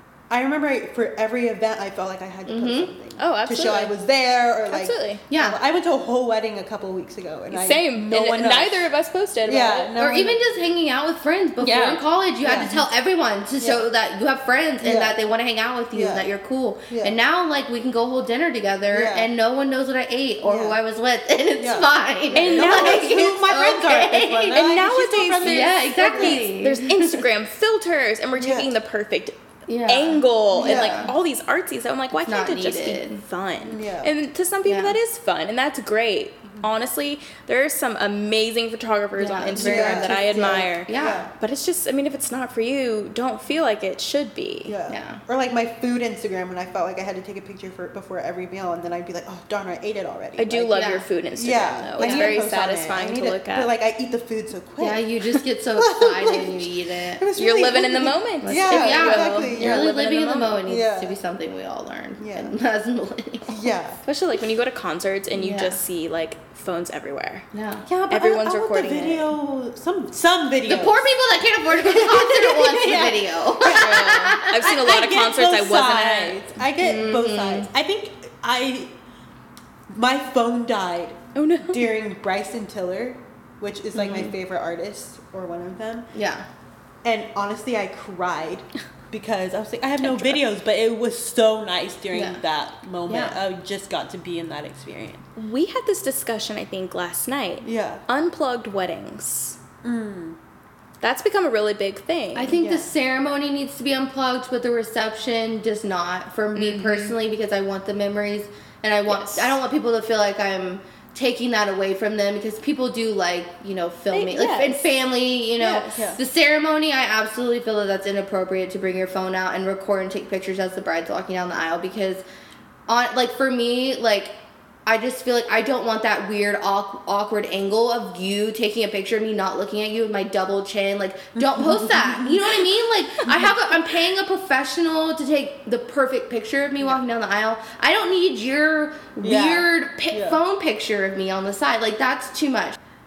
I remember I- for every event I felt like I had to post Mm-hmm. something Oh, to show I absolutely. was there or like Absolutely. Yeah. I went to a whole wedding a couple weeks ago and I, Same. no and one knows. neither of us posted about yeah it. no or one even just hanging out with friends before Yeah. in college, you had Yeah. to tell everyone to show that you have friends and Yeah. that they want to hang out with you Yeah. and that you're cool. Yeah. And now, like, we can go hold dinner together Yeah. and no one knows what I ate or who Yeah. I was with, and it's Yeah. fine. And no now one knows Like, who my it's friends are at this point. And They're like, "Is she still nowadays, friends with Yeah, you?" exactly. there's Instagram filters, and we're taking Yeah. the perfect Yeah. angle and Yeah. like all these artsy. So I'm like, why It's can't it not just be needed. fun? Yeah. And to some people, Yeah. that is fun, and that's great. Honestly, there are some amazing photographers on Yeah. Instagram Yeah. that I Yeah. admire. yeah, But it's just, I mean, if it's not for you, don't feel like it should be. Yeah. Yeah. Or like my food Instagram when I felt like I had to take a picture for before every meal and then I'd be like, oh darn, I ate it already. I do Like, love yeah. your food Instagram yeah, though. I It's need to very post on it. I satisfying need to look at. But like I eat the food so quick. yeah. You just get so excited Like, when you eat it. It was You're really living in the good. moment. Yeah, if you yeah, will. exactly. You're really living in the moment needs Yeah. to be something we all learn. Yeah. and as millennials. Yeah. Especially like when you go to concerts and you Yeah. just see like phones everywhere. Yeah. Yeah, but Everyone's I, I recording want it. the video. Some some video. The poor people that can't afford to go to the concert at once the Yeah. video. I've seen a lot of concerts I wasn't at. Mm-hmm. at. I get both sides. I think I my phone died Oh no. Mm-hmm. during Bryson Tiller, which is like my favorite artist or one of them. Yeah. And honestly, I cried because I was like, I have no videos, but it was so nice during Yeah. that moment. Yeah. I just got to be in that experience. We had this discussion I think last night. Yeah. Unplugged weddings. That's become a really big thing. Mm. I think the Yeah. ceremony needs to be unplugged, but the reception does not for me personally because I want the memories and I want Yes. I don't want people to feel like I'm taking that away from them because people do like, you know, filming They- like and yes. family, you know. Yes. Yeah. The ceremony I absolutely feel that that's inappropriate to bring your phone out and record and take pictures as the bride's walking down the aisle because on like for me, like I just feel like I don't want that weird awk- awkward angle of you taking a picture of me not looking at you with my double chin. Like, don't post that. You know what I mean? Like, I have a, I'm paying a professional to take the perfect picture of me walking down the aisle. I don't need your Yeah. weird pi- Yeah. phone picture of me on the side. Like, that's too much.